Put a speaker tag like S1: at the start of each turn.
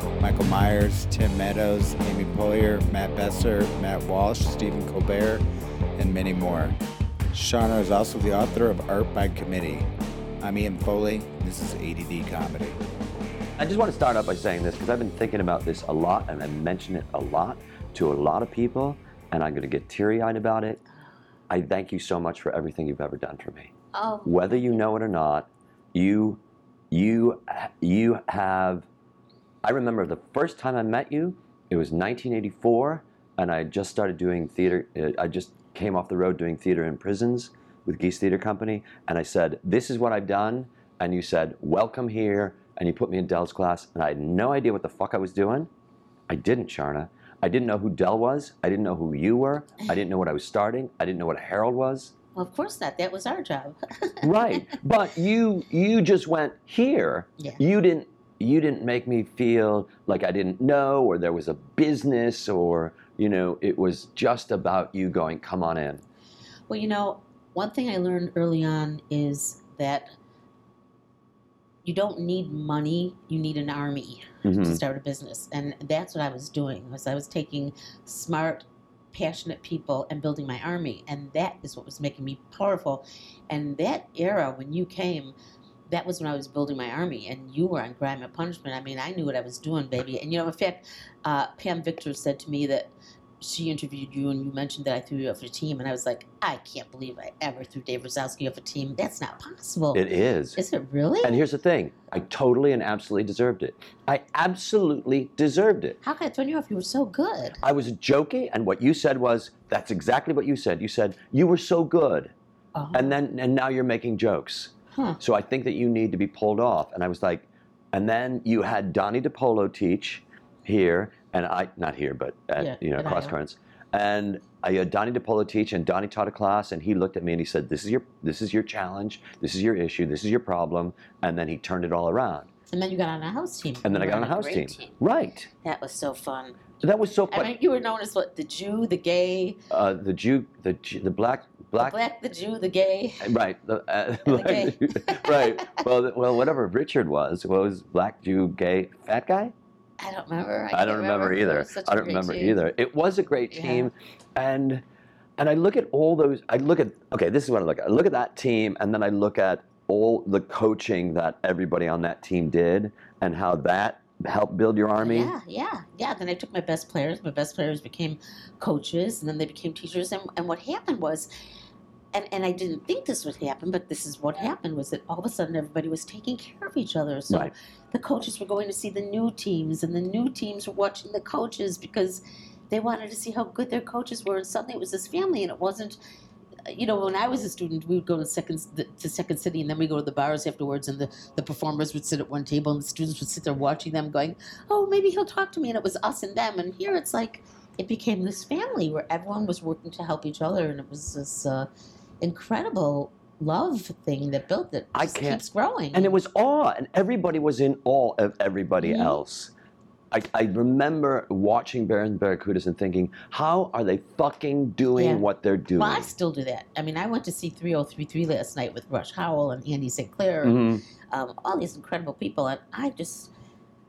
S1: Michael Myers, Tim Meadows, Amy Poehler, Matt Besser, Matt Walsh, Stephen Colbert, and many more. Charna is also the author of Art by Committee. I'm Ian Foley. This is ADD Comedy.
S2: I just want to start out by saying this because I've been thinking about this a lot and I mention it a lot to a lot of people, and I'm going to get teary eyed about it. I thank you so much for everything you've ever done for me.
S3: Oh,
S2: Whether you know it or not, you, you, you have. I remember the first time I met you. It was 1984, and I had just started doing theater. uh, I just came off the road doing theater in prisons with Geese Theater Company, and I said, "This is what I've done," and you said, "Welcome here," and you put me in Del's class, and I had no idea what the fuck I was doing. I didn't, Charna. I didn't know who Dell was. I didn't know who you were. I didn't know what I was starting. I didn't know what a Herald was.
S3: well, of course not. That was our job.
S2: right but you you just went here
S3: Yeah.
S2: you didn't you didn't make me feel like i didn't know or there was a business or you know it was just about you going come on in
S3: Well, you know, one thing I learned early on is that you don't need money, you need an army to
S2: Mhm.
S3: start a business. And that's what I was doing. Was I was taking smart, passionate people and building my army. And that is what was making me powerful. And that era when you came, that was when I was building my army, and you were on crime and punishment. I mean, I knew what I was doing, baby. And you know, in fact, uh, Pam Victor said to me that she interviewed you, and you mentioned that I threw you off a team, and I was like, I can't believe I ever threw Dave Razowsky off a team. That's not possible.
S2: it is
S3: Is it really?
S2: and here's the thing i totally and absolutely deserved it i absolutely deserved it
S3: How could I throw you off? You were so good.
S2: i was joking and what you said was that's exactly what you said you said you were so good
S3: Oh,
S2: and then and now you're making jokes
S3: huh.
S2: So I think that you need to be pulled off. And I was like, and then you had Donnie DePolo teach here, and I not here, but at
S3: Yeah,
S2: you know cross currents. And I had Donnie DePolo teach, and Donnie taught a class, and he looked at me and he said, "This is your this is your challenge. This is your issue. This is your problem." And then he turned it all around.
S3: And then you got on a house team.
S2: And then I got on a house
S3: great
S2: team. Right.
S3: That was so fun.
S2: That was so
S3: I
S2: fun.
S3: mean, you were known as what? The Jew, the gay,
S2: uh, the Jew, the Jew- the black black.
S3: the black, the Jew, the gay.
S2: Right, the, uh,
S3: And the
S2: black- right. Well, well, whatever Richard was, what was black Jew, gay, fat guy?
S3: I don't remember.
S2: I,
S3: can't
S2: don't remember,
S3: It
S2: either. I don't remember
S3: team.
S2: either. It was a great
S3: Yeah.
S2: team, and and I look at all those. I look at okay. This is what I look at. I look at that team, and then I look at all the coaching that everybody on that team did, and how that helped build your army.
S3: Yeah, yeah, yeah. Then I took my best players. My best players became coaches, and then they became teachers. And, and what happened was, and, and I didn't think this would happen, but this is what happened was that all of a sudden everybody was taking care of each other. So
S2: Right.
S3: the coaches were going to see the new teams, and the new teams were watching the coaches because they wanted to see how good their coaches were. And suddenly it was this family, and it wasn't. You know, when I was a student, we would go to second to Second City, and then we go to the bars afterwards, and the, the performers would sit at one table, and the students would sit there watching them, going, "Oh, maybe he'll talk to me," and it was us and them. And here it's like it became this family where everyone was working to help each other, and it was this uh, incredible love thing that built it.
S2: I can't-
S3: keeps growing,
S2: And it was awe, and everybody was in awe of everybody
S3: Mhm.
S2: else. I, I remember watching Baron Barracudas and thinking, how are they fucking doing
S3: Yeah.
S2: what they're doing?
S3: Well, I still do that. I mean, I went to see 3033 last night with Rush Howell and Andy St. Clair,
S2: Mhm.
S3: um, all these incredible people, and I just